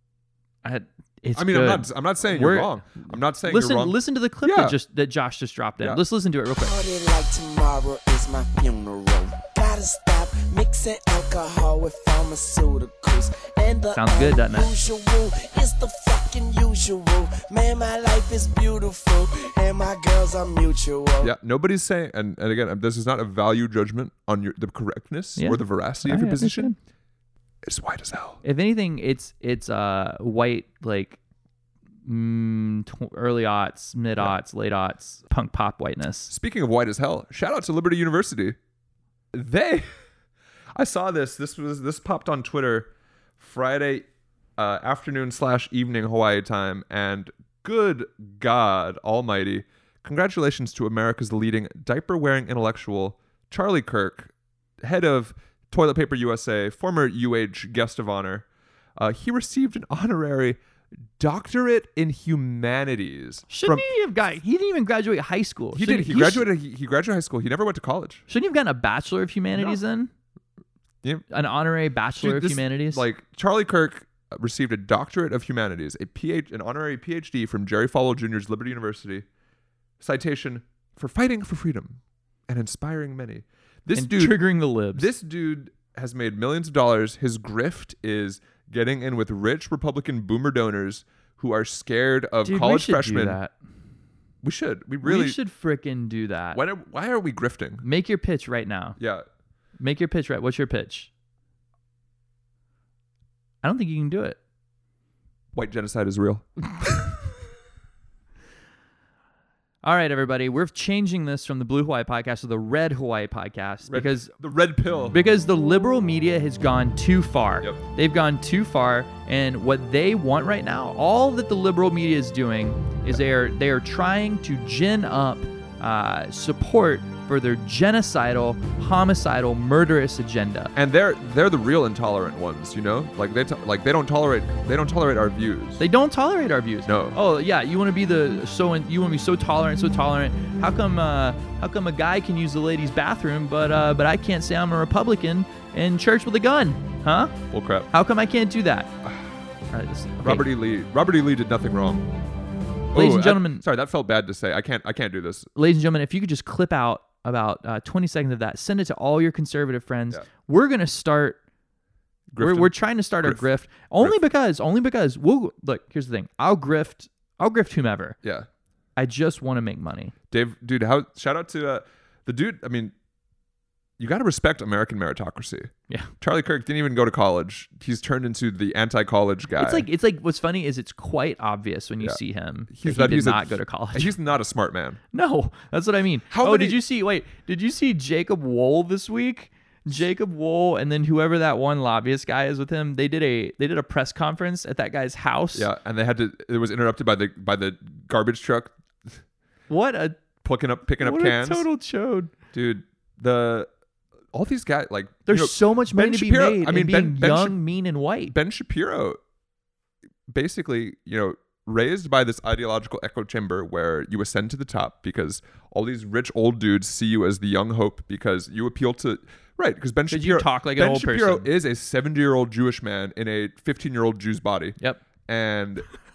I had, it's I mean, good. I'm not I'm not saying We're- you're wrong. I'm not saying Listen, you're wrong. listen to the clip Yeah. that just that Josh just dropped in. Yeah. Let's listen to it real quick. Party like tomorrow is my funeral. Gotta stop mixing alcohol with pharmaceuticals. And the Sounds good, doesn't it? unusual is the fucking usual. Man, my life is beautiful, and my girls are mutual. Yeah, nobody's saying, and, and again, um, this is not a value judgment on your the correctness Yeah. or the veracity I of your position. understand. It's white as hell. If anything, it's it's uh white like mm, tw- early aughts, mid aughts, late aughts, punk pop whiteness. Speaking of white as hell, shout out to Liberty University. They, I saw this. This was this popped on Twitter Friday uh, afternoon slash evening Hawaii time. And good God Almighty, congratulations to America's leading diaper wearing intellectual, Charlie Kirk, head of Toilet Paper USA, former UH guest of honor. Uh, he received an honorary doctorate in humanities. Shouldn't he have got? He didn't even graduate high school. He did. Shouldn't- He sh- graduated. He, he graduated high school. He never went to college. shouldn't he have gotten a bachelor of humanities then? Yeah. An honorary bachelor Dude, of this- humanities. Like Charlie Kirk received a doctorate of humanities, a PhD, an honorary PhD from Jerry Falwell Jr.'s Liberty University, citation for fighting for freedom and inspiring many. This and dude, triggering the libs. this dude has made millions of dollars. His grift is getting in with rich Republican boomer donors who are scared of Dude, we college should do freshmen. that. We should. We really We should frickin' do that. Why are, why are we grifting? Make your pitch right now. Yeah. Make your pitch right. What's your pitch? I don't think you can do it. White genocide is real. All right, everybody, we're changing this from the Blue Hawaii podcast to the Red Hawaii podcast Red- because the red pill. because the liberal media has gone too far. Yep. They've gone too far, and what they want right now, all that the liberal media is doing, is they are they are trying to gin up uh, support for their genocidal, homicidal, murderous agenda. and they're they're the real intolerant ones, you know. Like they to- like they don't tolerate they don't tolerate our views. They don't tolerate our views. No. Oh yeah, you want to be the so and you want to be so tolerant, so tolerant. How come uh, how come a guy can use the ladies' bathroom, but uh, but I can't say I'm a Republican in church with a gun, huh? well, crap. How come I can't do that? All right, this- okay. Robert E. Lee Robert E. Lee did nothing wrong. Ooh, Ladies and Oh, I- gentlemen- sorry, that felt bad to say. I can't I can't do this. ladies and gentlemen, if you could just clip out about uh, 20 seconds of that, send it to all your conservative friends. Yeah. We're gonna start. We're, Grifting. we're trying to start a Grift. grift only because only because we'll look. Here's the thing. I'll grift. I'll grift whomever. Yeah, I just want to make money. Dave, dude. How shout out to uh, the dude. I mean, you got to respect American meritocracy. Yeah. Charlie Kirk didn't even go to college. He's turned into the anti-college guy. It's like it's like what's funny is it's quite obvious when you Yeah. see him. that He's he not- did he's a- not go to college. he's not a smart man. no, that's what I mean. How oh, many- did you see? Wait, did you see Jacob Wool this week? Jacob Wool and then whoever that one lobbyist guy is with him, they did a they did a press conference at that guy's house. Yeah, and they had to. It was interrupted by the by the garbage truck What a picking up picking up what cans. a total chode. dude the all these guys like you There's know, so much Ben money to Shapiro- be made. I mean, in Ben- being Ben Shap- young, mean, and white. ben shapiro basically you know raised by this ideological echo chamber where you ascend to the top because all these rich old dudes see you as the young hope because you appeal to right because ben Because shapiro you talk like an ben old shapiro person. is a 70 year old jewish man in a 15 year old jew's body Yep, and